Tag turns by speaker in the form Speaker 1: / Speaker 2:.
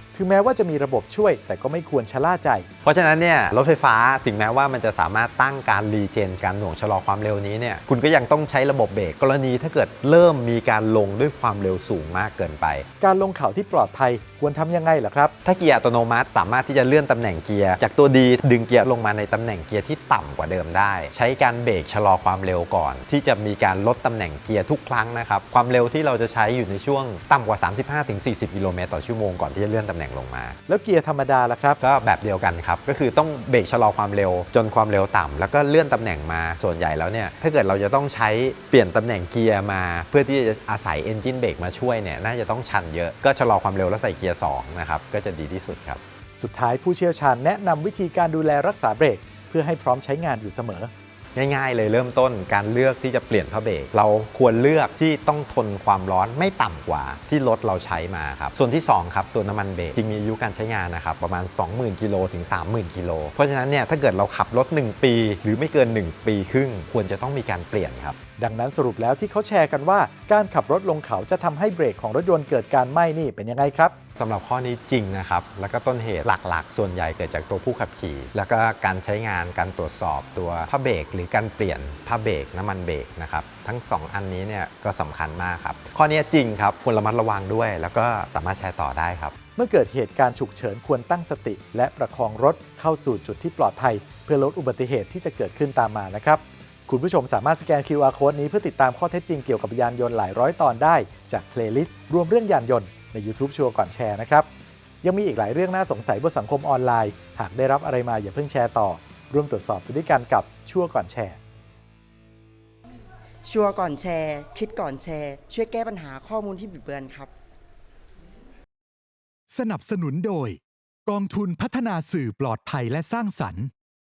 Speaker 1: ถึงแม้ว่าจะมีระบบช่วย แต่ก็ไม่ควรชะล่าใจ
Speaker 2: เพราะฉะนั้นเนี่ยรถไฟฟ้าถึงแม้ว่ามันจะสามารถตั้งการรีเจนการหน่วงชะลอความเร็วนี้เนี่ยคุณก็ยังต้องใช้ระบบเบรกกรณีถ้าเกิดเริ่มมีการลงด้วยความเร็วสูงมากเกินไป
Speaker 1: การลงเขาที่ปลอดภัยควรทำยังไงเหรอครับ
Speaker 2: ถ้าเกียร์อัตโนมัติสามารถที่จะเลื่อนตำแหน่งเกียร์จากตัวดีดึงเกียร์ลงมาในตำแหน่งเกียร์ที่ต่ำกว่าเดิมได้ ใช้การเบรกชะลอความเร็วก่อน ที่จะมีการลดตำแหน่งเกียร์ทุกครั้งนะครับความเร็วที่เราจะใช้อยู่ในช่วงต่ำกว่า 35-40 กิโลเมตรต่อชั่วโมงก่อนที่จะเลื่อนตำแหน่งลงมา
Speaker 1: แล้วเกียร์ธรรมดาล่ะครับ
Speaker 2: ก็แบบเดียวกันครับ ก็คือต้องเบรกชะลอความเร็ว จนความเร็วต่ำแล้วก็เลื่อนตำแหน่งมาส่วนใหญ่แล้วเนี่ยถ้าเกิดเราจะต้องใช้เปลี่ยนตำแหน่งเกียร์มา เพื่อที่จะอาศัยเอนจินเบรกมาช่วยเนี่ยน่าจะต้องชันเยอะก็ชะลอความเร็วแล้วใส่เกียร์2นะครับก็จะดีที่สุดครับ
Speaker 1: สุดท้ายผู้เชี่ยวชาญแนะนำวิธีการดูแลรักษาเบรก เพื่อให้พร้อมใช้งานอยู่เสมอ
Speaker 2: ง่ายๆ เลยเริ่มต้นการเลือกที่จะเปลี่ยนผ้าเบรกเราควรเลือกที่ต้องทนความร้อนไม่ต่ำกว่าที่รถเราใช้มาครับส่วนที่2ครับตัวน้ำมันเบรกจริงมีอายุการใช้งานนะครับประมาณ 20,000กิโลถึง 30,000กิโลเพราะฉะนั้นเนี่ยถ้าเกิดเราขับรถ 1 ปี หรือไม่เกิน 1 ปีครึ่ง ควรจะต้องมีการเปลี่ยนครับ
Speaker 1: ดังนั้นสรุปแล้วที่เขาแชร์กันว่า การขับรถลงเขาจะทำให้เบรกของรถยนต์เกิดการไหม้นี่เป็นยังไงครับ
Speaker 2: สำหรับข้อนี้จริงนะครับ แล้วก็ต้นเหตุหลักๆ ส่วนใหญ่เกิดจากตัวผู้ขับขี่ แล้วก็การใช้งานการตรวจสอบตัวผ้าเบรกหรือการเปลี่ยนผ้าเบรกน้ำมันเบรกนะครับ ทั้ง 2 อันนี้เนี่ยก็สำคัญมากครับ ข้อนี้จริงครับควรระมัดระวังด้วย แล้วก็สามารถแชร์ต่อได้ครับ
Speaker 1: เมื่อเกิดเหตุการณ์ฉุกเฉินควรตั้งสติ และประคองรถเข้าสู่จุดที่ปลอดภัย เพื่อลดอุบัติเหตุที่จะเกิดขึ้นตามมานะครับคุณผู้ชมสามารถสแกน QR Code นี้เพื่อติดตามข้อเท็จจริงเกี่ยวกับยานยนต์หลายร้อยตอนได้ จากเพลย์ลิสต์รวมเรื่องยานยนต์ ใน YouTube ชัวร์ก่อนแชร์นะครับ ยังมีอีกหลายเรื่องน่าสงสัยบนสังคมออนไลน์ หากได้รับอะไรมาอย่าเพิ่งแชร์ต่อ ร่วมตรวจสอบไปด้วยกันกับชัวร์ก่อนแชร์
Speaker 3: ชัวร์ก่อนแชร์ คิดก่อนแชร์ ช่วยแก้ปัญหาข้อมูลที่บิดเบือนครับ
Speaker 4: สนับสนุนโดย กองทุนพัฒนาสื่อปลอดภัยและสร้างสรรค์